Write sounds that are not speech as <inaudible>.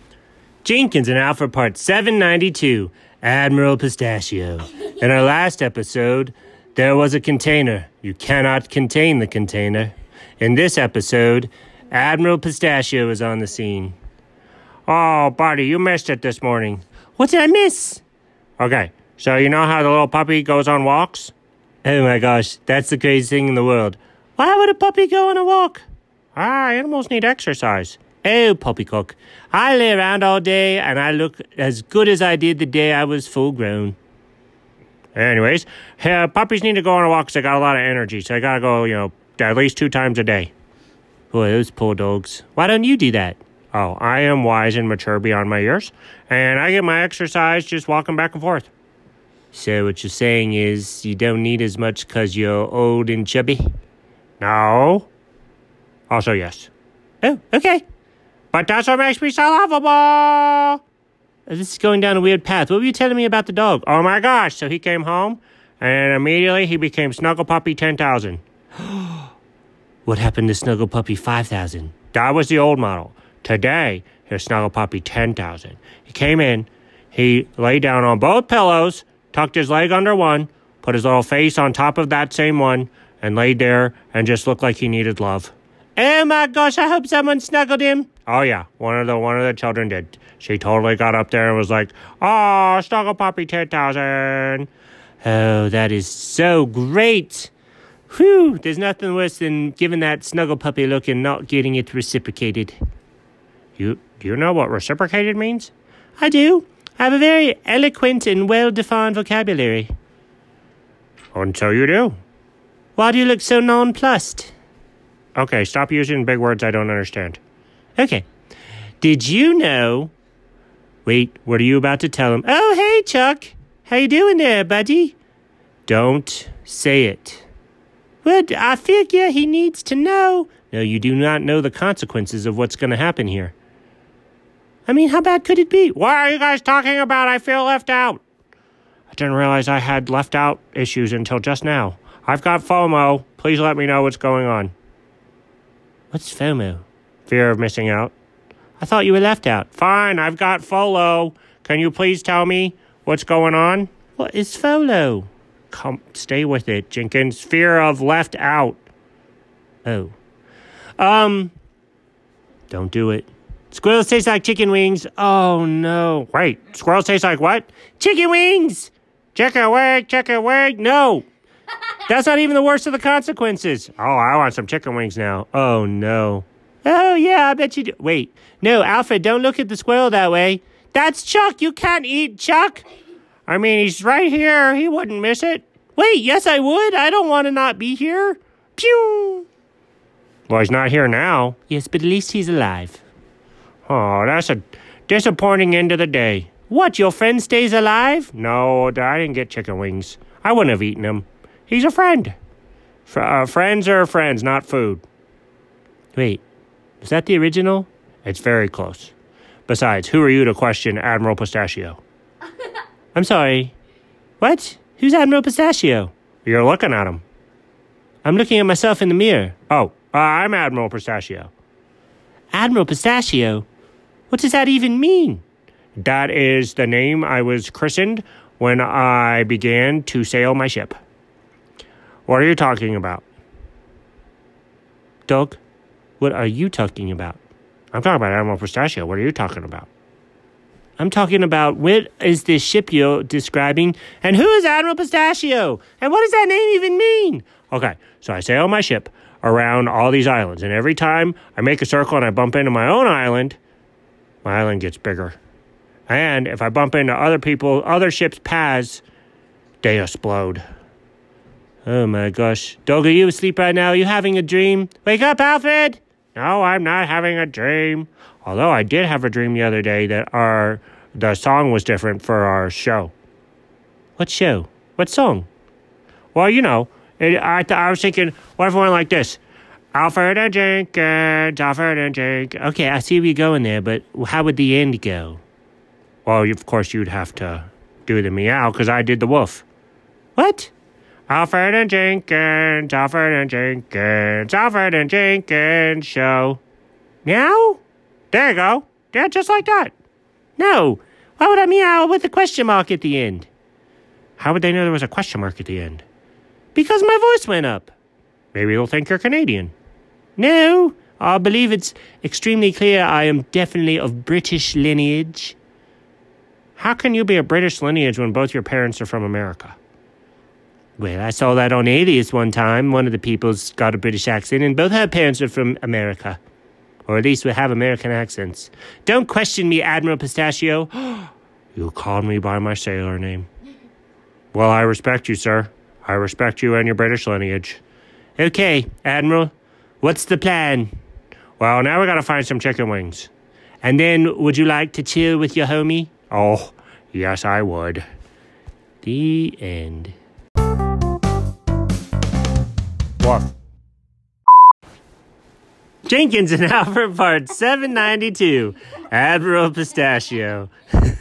Jenkins and Alfred Part 792, Admiral Pistachio. In our last episode, there was a container. You cannot contain the container. In this episode, Admiral Pistachio is on the scene. Oh, buddy, you missed it this morning. What did I miss? Okay, so you know how the little puppy goes on walks? Oh my gosh, that's the craziest thing in the world. Why would a puppy go on a walk? Ah, animals need exercise. Oh, poppycock. I lay around all day and I look as good as I did the day I was full grown. Anyways, uh, puppies need to go on a walk 'cause they got a lot of energy, so they gotta go, you know, at least two times a day. Boy, those poor dogs. Why don't you do that? Oh, I am wise and mature beyond my years, and I get my exercise just walking back and forth. So what you're saying is you don't need as much 'cause you're old and chubby? No. Also yes. Oh, okay. But that's what makes me so lovable. This is going down a weird path. What were you telling me about the dog? Oh my gosh! So he came home, and immediately he became Snuggle Puppy ten thousand. What happened to Snuggle Puppy 5000? That was the old model. Today, here's Snuggle Puppy 10,000. He came in, he lay down on both pillows, tucked his leg under one, put his little face on top of that same one, and laid there and just looked like he needed love. Oh my gosh, I hope someone snuggled him. Oh yeah, one of the one of the children did. She totally got up there and was like, "Oh, Snuggle Puppy 10,000." Oh, that is so great. Whew, there's nothing worse than giving that snuggle puppy look and not getting it reciprocated. You do you know what reciprocated means? I do. I have a very eloquent and well defined vocabulary. And so you do. Why do you look so nonplussed? Okay, stop using big words I don't understand. Okay. Did you know Wait, what are you about to tell him? Oh hey Chuck. How you doing there, buddy? Don't say it. But I figure he needs to know. No, you do not know the consequences of what's going to happen here. I mean, how bad could it be? What are you guys talking about? I feel left out. I didn't realize I had left out issues until just now. I've got FOMO. Please let me know what's going on. What's FOMO? Fear of missing out. I thought you were left out. Fine, I've got FOLO. Can you please tell me what's going on? What is FOLO? Come, stay with it, Jenkins. Fear of left out. Oh. Um. Don't do it. Squirrels taste like chicken wings. Oh no. Wait, squirrels taste like what? Chicken wings! Check it wig, check it wig. No. <laughs> That's not even the worst of the consequences. Oh, I want some chicken wings now. Oh no. Oh yeah, I bet you do. Wait. No, Alfred, don't look at the squirrel that way. That's Chuck. You can't eat Chuck. I mean, he's right here. He wouldn't miss it. Wait, yes, I would. I don't want to not be here. Pew. Well, he's not here now. Yes, but at least he's alive. Oh, that's a disappointing end of the day. What, your friend stays alive? No, I didn't get chicken wings. I wouldn't have eaten him. He's a friend. Fr- uh, friends are friends, not food. Wait, is that the original? It's very close. Besides, who are you to question Admiral Pistachio? I'm sorry. What? Who's Admiral Pistachio? You're looking at him. I'm looking at myself in the mirror. Oh, uh, I'm Admiral Pistachio. Admiral Pistachio? What does that even mean? That is the name I was christened when I began to sail my ship. What are you talking about? Doug, what are you talking about? I'm talking about Admiral Pistachio. What are you talking about? I'm talking about what is this ship you're describing, and who is Admiral Pistachio, and what does that name even mean? Okay, so I sail my ship around all these islands, and every time I make a circle and I bump into my own island, my island gets bigger. And if I bump into other people, other ships' paths, they explode. Oh my gosh. Dog, are you asleep right now? Are you having a dream? Wake up, Alfred! No, I'm not having a dream. Although I did have a dream the other day that our the song was different for our show. What show? What song? Well, you know, it, I th- I was thinking, what if it went like this? Alfred and Jenkins, Alfred and Jenkins. Okay, I see where you're going there, but how would the end go? Well, you- of course, you'd have to do the meow because I did the wolf. What? Alfred and Jenkins, Alfred and Jenkins, Alfred and Jenkins show. Meow? There you go. Yeah, just like that. No. Why would I meow with a question mark at the end? How would they know there was a question mark at the end? Because my voice went up. Maybe they'll think you're Canadian. No, I believe it's extremely clear I am definitely of British lineage. How can you be of British lineage when both your parents are from America? Well, I saw that on Alias one time. One of the people's got a British accent, and both her parents are from America. Or at least we have American accents. Don't question me, Admiral Pistachio. you called me by my sailor name. Well, I respect you, sir. I respect you and your British lineage. Okay, Admiral, what's the plan? Well, now we gotta find some chicken wings. And then, would you like to chill with your homie? Oh, yes, I would. The end. What? Jenkins and <laughs> Alfred Part 792 Admiral Pistachio.